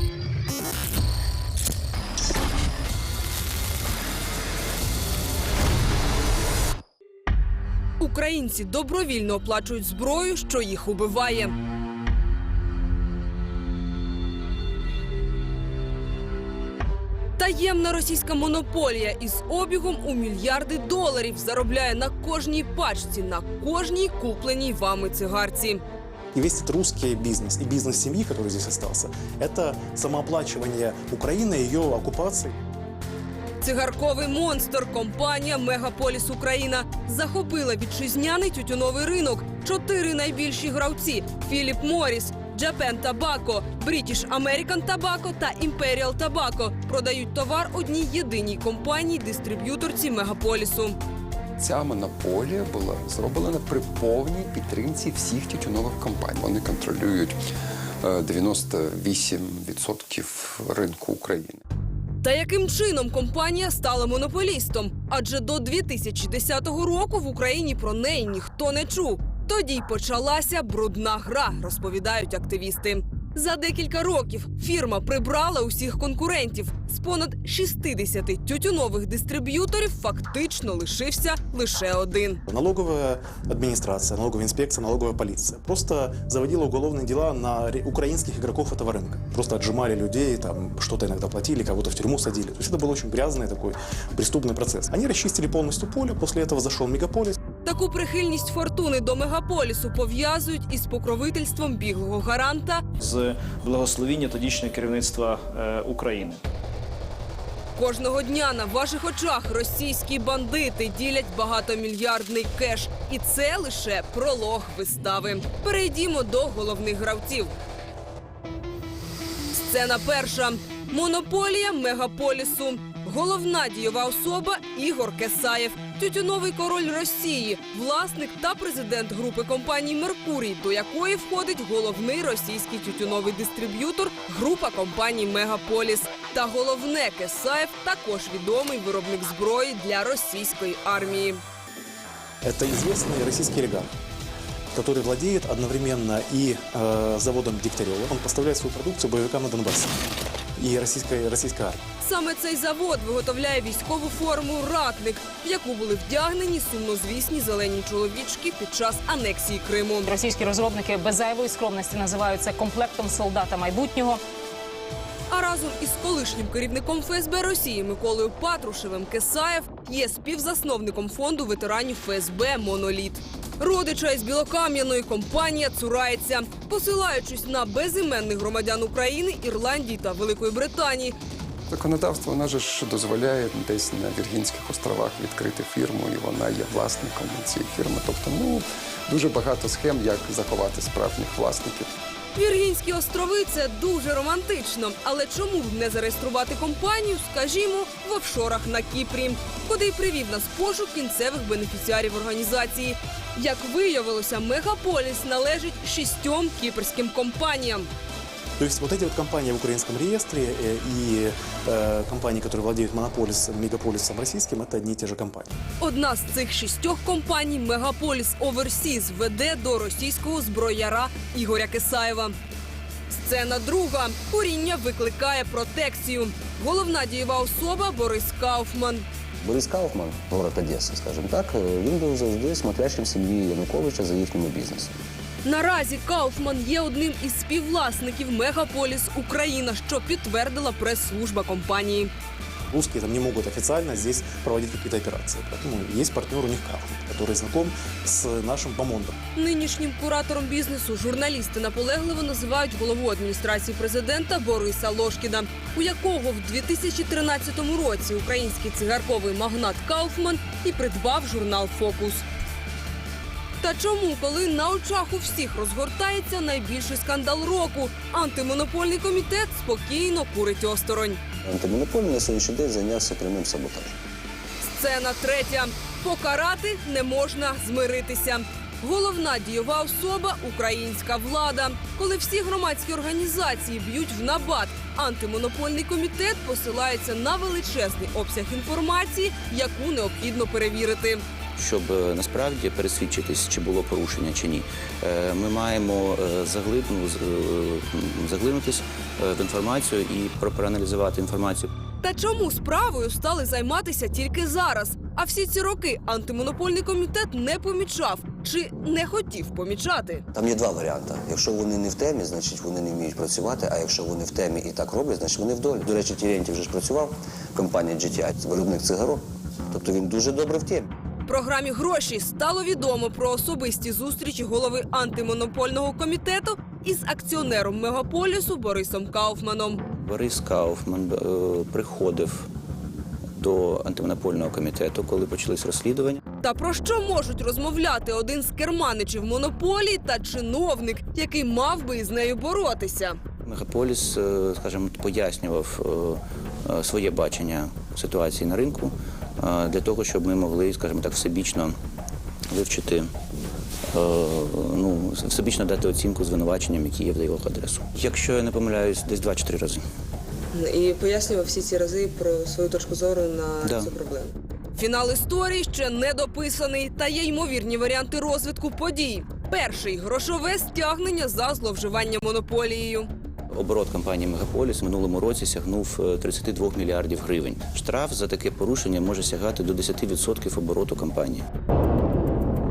Українці добровільно оплачують зброю, що їх убиває. таємна російська монополія із обігом у мільярди доларів заробляє на кожній пачці, на кожній купленій вами цигарці. И весь этот русский бизнес и бизнес семьи, который здесь остался, это самооплачивание Украины и ее оккупации. Цигарковий монстр компанія Мегаполіс Україна захопила вітчизняний тютюновий ринок. Чотири найбільші гравці: Філіп Моріс, Japan Tobacco, British American Tobacco та Imperial Tobacco продають товар одній єдиній компанії дистриб'юторці Мегаполісу. Ця монополія була зроблена при повній підтримці всіх тютюнових компаній. Вони контролюють е, 98% ринку України. Та яким чином компанія стала монополістом? Адже до 2010 року в Україні про неї ніхто не чув. Тоді й почалася брудна гра, розповідають активісти. За декілька років фірма прибрала усіх конкурентів. З понад 60 тютюнових дистриб'юторів фактично лишився лише один. Налогова адміністрація, налогова інспекція, налогова поліція просто заводила уголовні діла на українських ігроків этого ринку. Просто віджимали людей, там щось іноді платили, кого-то в тюрму садили. Тобто це був дуже грязний такий преступний процес. Вони розчистили повністю поле, після цього зайшов мегаполіс. Таку прихильність фортуни до мегаполісу пов'язують із покровительством біглого гаранта з благословіння тодішнього керівництва е, України. Кожного дня на ваших очах російські бандити ділять багатомільярдний кеш, і це лише пролог вистави. Перейдімо до головних гравців. Сцена перша. Монополія мегаполісу. Головна дієва особа Ігор Кесаєв, тютюновий король Росії, власник та президент групи компаній Меркурій, до якої входить головний російський тютюновий дистриб'ютор, група компаній Мегаполіс. Та головне Кесаєв також відомий виробник зброї для російської армії. Це відомий російський олігарх. который владеет одновременно и э, заводом Дегтярева. Он поставляет свою продукцию боевикам на Донбассе и российской, российской армии. Саме цей завод виготовляє військову форму ратник, в яку були вдягнені сумнозвісні зелені чоловічки під час анексії Криму. Російські розробники без зайвої скромності називають це комплектом солдата майбутнього. А разом із колишнім керівником ФСБ Росії Миколою Патрушевим Кесаєв є співзасновником фонду ветеранів ФСБ Моноліт. Родича із білокам'яної компанія цурається, посилаючись на безіменних громадян України, Ірландії та Великої Британії. Законодавство воно же ж дозволяє десь на Віргінських островах відкрити фірму, і вона є власником цієї фірми. Тобто, ну дуже багато схем, як заховати справжніх власників. Віргінські острови це дуже романтично. Але чому б не зареєструвати компанію, скажімо, в офшорах на Кіпрі, куди й привів нас пошук кінцевих бенефіціарів організації. Як виявилося, мегаполіс належить шістьом кіпрським компаніям. То есть вот эти в українському реєстрі е, і е, компанії, компании, которые владеют монополис, мегаполисом российским, это одни и те. Одна з цих шістьох компаній Мегаполіс Оверсіз веде до російського зброяра Ігоря Кисаєва. Сцена друга. коріння викликає протекцію. Головна дієва особа Борис Кауфман. Борис Кауфман, город Одеса, скажімо так, він був завжди смотрящим сім'ї Януковича за їхньому бізнесом. Наразі Кауфман є одним із співвласників Мегаполіс Україна, що підтвердила прес-служба компанії. Русские там не могут официально здесь проводить какие-то операции. Поэтому есть партнер у них Кауфман, который знаком с нашим бомондом. Нинішнім куратором бізнесу журналісти наполегливо називають голову адміністрації президента Бориса Лошкіна, у якого в 2013 році український цигарковий магнат Кауфман і придбав журнал Фокус. Та чому, коли на очах у всіх розгортається найбільший скандал року, антимонопольний комітет спокійно курить осторонь. Антимонопольний на сьогоднішній день зайнявся прямим саботажем. Сцена третя. Покарати не можна змиритися. Головна дієва особа українська влада. Коли всі громадські організації б'ють в набат, антимонопольний комітет посилається на величезний обсяг інформації, яку необхідно перевірити. Щоб е, насправді пересвідчитись, чи було порушення чи ні, е, ми маємо е, ну, з- е, заглинутись в інформацію і про- проаналізувати інформацію. Та чому справою стали займатися тільки зараз? А всі ці роки антимонопольний комітет не помічав чи не хотів помічати. Там є два варіанти. Якщо вони не в темі, значить вони не вміють працювати. А якщо вони в темі і так роблять, значить вони в долі. До речі, Терентів вже ж працював в компанії GTI, виробник цигарок. Тобто він дуже добре в темі. Програмі гроші стало відомо про особисті зустрічі голови антимонопольного комітету із акціонером мегаполісу Борисом Кауфманом. Борис Кауфман е, приходив до антимонопольного комітету, коли почались розслідування. Та про що можуть розмовляти один з керманичів монополії та чиновник, який мав би із нею боротися? Мегаполіс, е, скажімо, пояснював е, е, своє бачення ситуації на ринку для того, щоб ми могли, скажімо так, всебічно вивчити, е, ну, всебічно дати оцінку звинуваченням, які є в його адресу. Якщо я не помиляюсь, десь два чи три рази. І пояснював всі ці рази про свою точку зору на Да. цю проблему. Фінал історії ще не дописаний, та є ймовірні варіанти розвитку подій. Перший грошове стягнення за зловживання монополією. Оборот компанії Мегаполіс в минулому році сягнув е, 32 мільярдів гривень. Штраф за таке порушення може сягати до 10% обороту компанії.